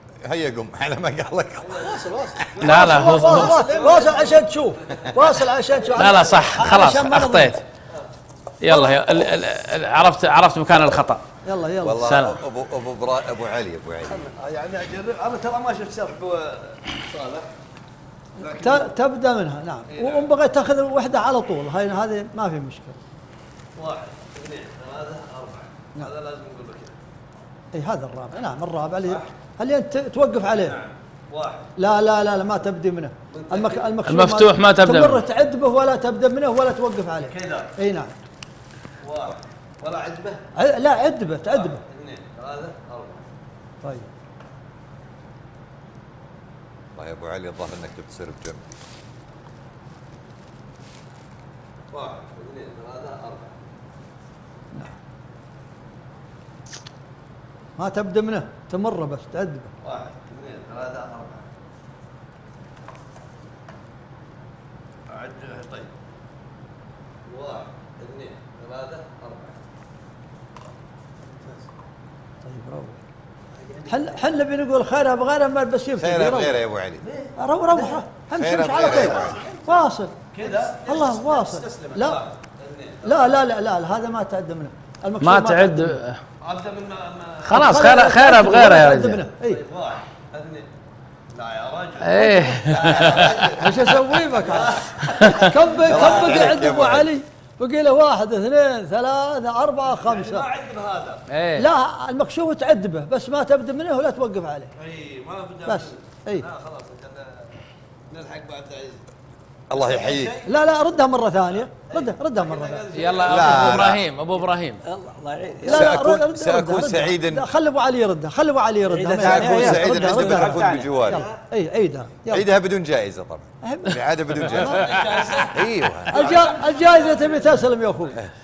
هيا قم. على ما قال لك. لا لا هو, واصل واصل عشان تشوف. واصل عشان تشوف. لا لا صح. خلاص. أخطيت. يلا. عرفت عرفت مكان الخطأ. يلا يلا. والله سلام. ابو ابو برا أبو علي أبو علي. يعني أجرب. أنا ترى ما شفت شرح ابو صالح. تبدأ منها. نعم. وإن بغيت تأخذ واحدة على طول. هاي هذه ما في مشكلة. واحد اثنين ثلاثة أربعة. هذا لازم نقول لك اي هذا الرابع. نعم الرابع اللي انت توقف عليه. واحد. لا لا لا, لا ما تبدي منه. المك... المفتوح ما تبدأ تمر منه. تعد به ولا تبدأ منه ولا توقف عليه. كذا. إي نعم. واحد. ولا عجبه ع- لا عد به تعد به اثنين. ثلاثة. أربعة. طيب. والله يا أبو علي الظاهر إنك بتصير بجنب. واحد. اثنين. ثلاثة. أربعة. ما تبدأ منه تمر بس تأدبه واحد اثنين ثلاثة أربعة. أعد طيب. واحد اثنين ثلاثة أربعة. طيب روح. حل حل بنقول خيرها بغيرها ما بس يفتح خير بغيره يا أبو علي. روح روح امشي امشي على بغيرها طول. يا واصل. كذا. الله واصل. لا. لا لا لا لا, لا هذا ما تعد منه. ما تعد. من ما- ما- خلاص خيرها خيرها بغيرها يا تعد رجال. منه. أي. واحد اثنين. لا يا رجل. إيه. إيش أسوي بك؟ كم كم بقي عند أبو علي؟ بقي له واحد اثنين ثلاثة أربعة ما خمسة. عد بهذا. إيه. لا المكشوف تعد به بس ما تبدا منه ولا توقف عليه. إي ما بدا بس. إي. لا خلاص نلحق بعد عز الله يحييك. لا لا ردها مرة ثانية. ردها ردها مرة ثانية. يلا لا، أبو لا. إبراهيم أبو إبراهيم. الله يعين. لا لا سأكون- سأكون. سعيداً. لا، خلي أبو علي يردها خلي أبو علي يردها. يلا، سعيدا ردها، عندما. تكون بجواري اي عيدها. عيدها بدون جائزة طبعا. العاده بدون جائزة. أيوه. الجا- الجائزة تبي تسلم يا أخوي.